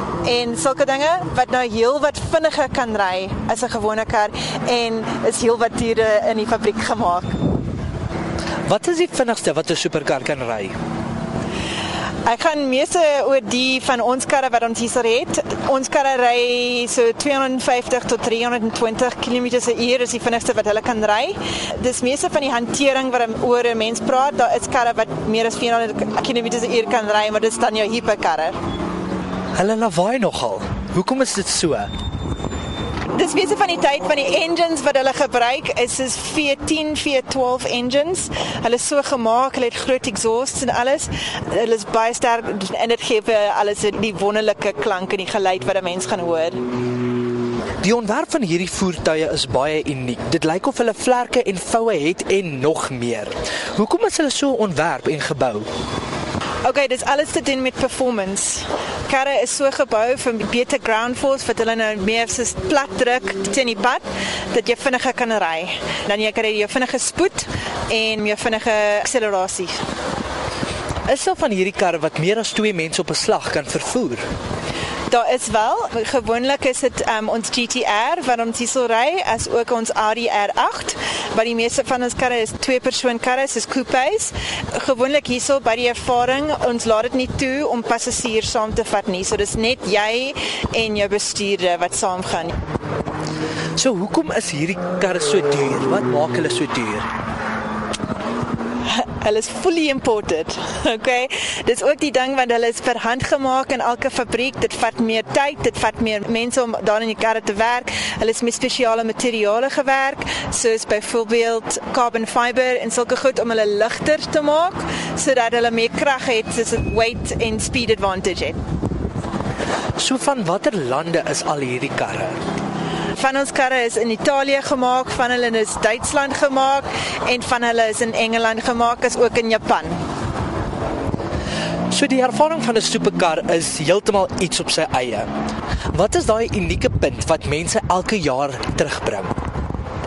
en sulke dinge wat nou heel wat vinniger kan ry as 'n gewone kar en is heel wat duurder in die fabriek gemaak. Wat is die vinnigste wat 'n superkar kan ry? Ek gaan meeste oor die van ons karre wat ons hier het. Ons karre ry so 250 tot 320 km/h is die vinnigste wat hulle kan ry. Dis meeste van die hantering wat oor 'n mens praat, daar is karre wat meer as 400 km/h kan ry, maar dis dan jou hiperkarre. Hulle lawaai nogal. Hoekom is dit so? Dis meeste van die tyd van die engines wat hulle gebruik is is V10, V12 engines. Hulle is so gemaak, hulle het groot exhausts en alles. Hulle is baie sterk en dit gee vir alles die wonderlike klank en die geluid wat 'n mens gaan hoor. Die ontwerp van hierdie voertuie is baie uniek. Dit lyk of hulle vlerke en voue het en nog meer. Hoekom is hulle so ontwerp en gebou? Okay, dis alles te doen met performance. Karre is so gebou vir beter ground force wat hulle nou meer soos plat druk teen die pad dat jy vinniger kan ry. Dan jy kry jy vinnige spoed en jy vinnige akselerasie. Is daar van hierdie karre wat meer as 2 mense op 'n slag kan vervoer? Daar is wel, gewoonlik is dit um, ons GTR wat ons hier sal ry as ook ons Audi R8, maar die meeste van ons karre is twee persoon karre, soos coupés. Gewoonlik hierso by die ervaring, ons laat dit nie toe om passasiers saam te vat nie. So dis net jy en jou bestuurder wat saam gaan. So hoekom is hierdie karre so duur? Wat maak hulle so duur? Hulle is fully imported. Okay. Dis ook die ding want hulle is per hand gemaak in elke fabriek. Dit vat meer tyd, dit vat meer mense om daar in die karre te werk. Hulle is met spesiale materiale gewerk, soos byvoorbeeld carbon fiber en sulke goed om hulle ligter te maak sodat hulle meer krag het, soos 'n weight and speed advantage het. So van watter lande is al hierdie karre? Van ons karre is in Italië gemaak, van hulle is Duitsland gemaak en van hulle is in Engeland gemaak as ook in Japan. So die ervaring van 'n superkar is heeltemal iets op sy eie. Wat is daai unieke punt wat mense elke jaar terugbring?